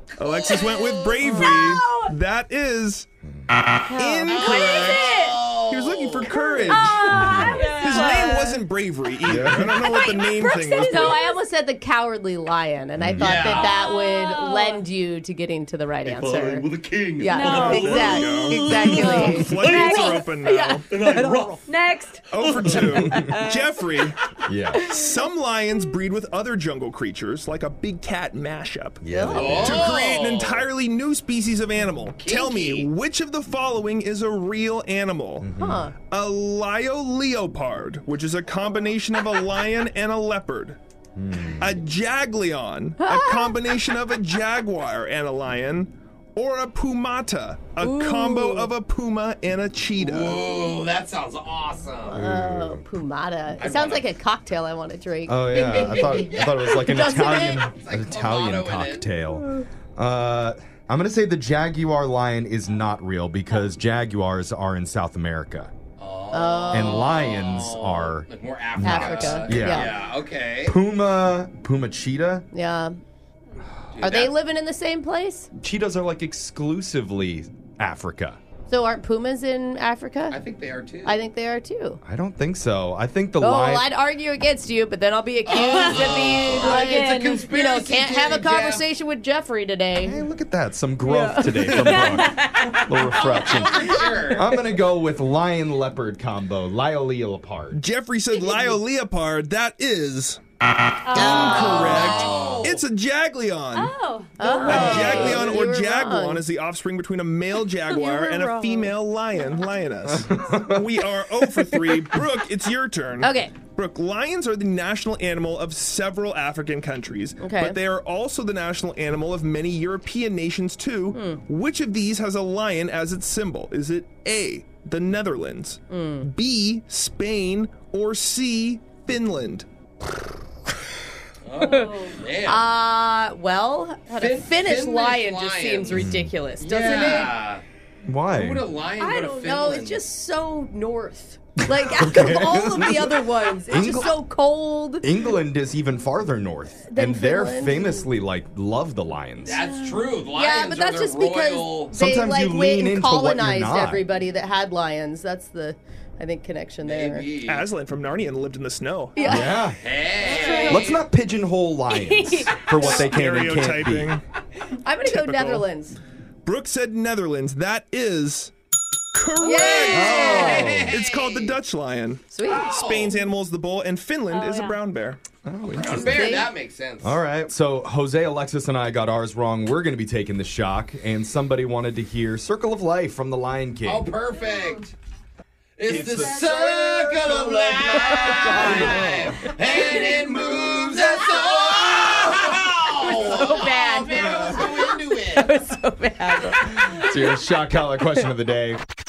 Alexis went with No! bravery. Oh, That is incorrect. He was looking for Uh, courage. Oh, His name wasn't bravery either. I don't know what the name Brooke thing said was. it- no, I almost said the cowardly lion, and I thought Yeah. that that would lend you to getting to the right answer. a king. Yeah, No. exactly, exactly. The floodgates are Next. open now. Yeah. Next. Oh for two. Jeffrey. Yeah. Some lions breed with other jungle creatures, like a big cat mashup. Yeah, they To create an Oh. entirely new species of animal. Tell me, which of the following is a real animal? Mm-hmm. Huh. A lioleopard, which is a combination of a lion and a leopard. Hmm. A jaglion, a combination of a jaguar and a lion. Or a pumata, a combo of a puma and a cheetah. Whoa, Oh, that sounds awesome. Oh, Pumata. It sounds like a cocktail I want to drink. Oh yeah, I thought I thought it was like an Doesn't it? Italian an Italian cocktail. Uh, I'm gonna say the jaguar lion is not real because jaguars are in South America Oh. and lions are Like more not. Africa. Yeah. Yeah, okay. Puma, puma cheetah. Yeah. Are they living in the same place? Cheetahs are like exclusively Africa. So aren't pumas in Africa? I think they are too. I think they are too. I don't think so. I think the oh, lion. well, I'd argue against you, but then I'll be accused of being Oh, like, it's a you know, conspiracy can't have a theory, Jeff. conversation with Jeffrey today. Look at that, some growth today from Brooke. little refraction. I'm gonna go with lion leopard combo, lioleopard. Jeffrey said Lio Leopard. That is Ah. Incorrect. It's a Jaglion. Oh. A Jaglion You or were jaguan wrong. is the offspring between a male jaguar were and a wrong. female lion, lioness. we are 0 for 3. Brooke, it's your turn. Okay. Brooke, lions are the national animal of several African countries, Okay. but they are also the national animal of many European nations too. Hmm. Which of these has a lion as its symbol? Is it A, the Netherlands, Hmm. B, Spain, or C, Finland? Uh, well, a Fin- Finnish Finnish lion just lion. seems ridiculous, doesn't it? yeah. Why? Who would a lion go I don't to know. Finland? It's just so north. Like out of all of the other ones, it's just Engl- so cold. England is even farther north, Than and they're Finland? famously like love the lions. That's true. Lions yeah, but that's are just the royal... because they Sometimes you like went lean and into what you're colonized not. everybody that had lions. That's the, I think, connection there. Aslan from Narnia lived in the snow. Yeah. Yeah. Let's not pigeonhole lions for what they can and can't be. Stereotyping. I'm gonna Typical. go Netherlands. Brooke said Netherlands. That is correct. It's called the Dutch lion. Sweet. Spain's animal is the bull, and Finland is a brown bear. Oh, Brown bear, that makes sense. All right. So Jose, Alexis, and I got ours wrong. We're going to be taking the shock, and somebody wanted to hear "Circle of Life" from The Lion King. Oh, perfect. It's, It's the, the circle of life, and it moves us all. So bad. Oh, man, I was so into it. So your shock collar question of the day.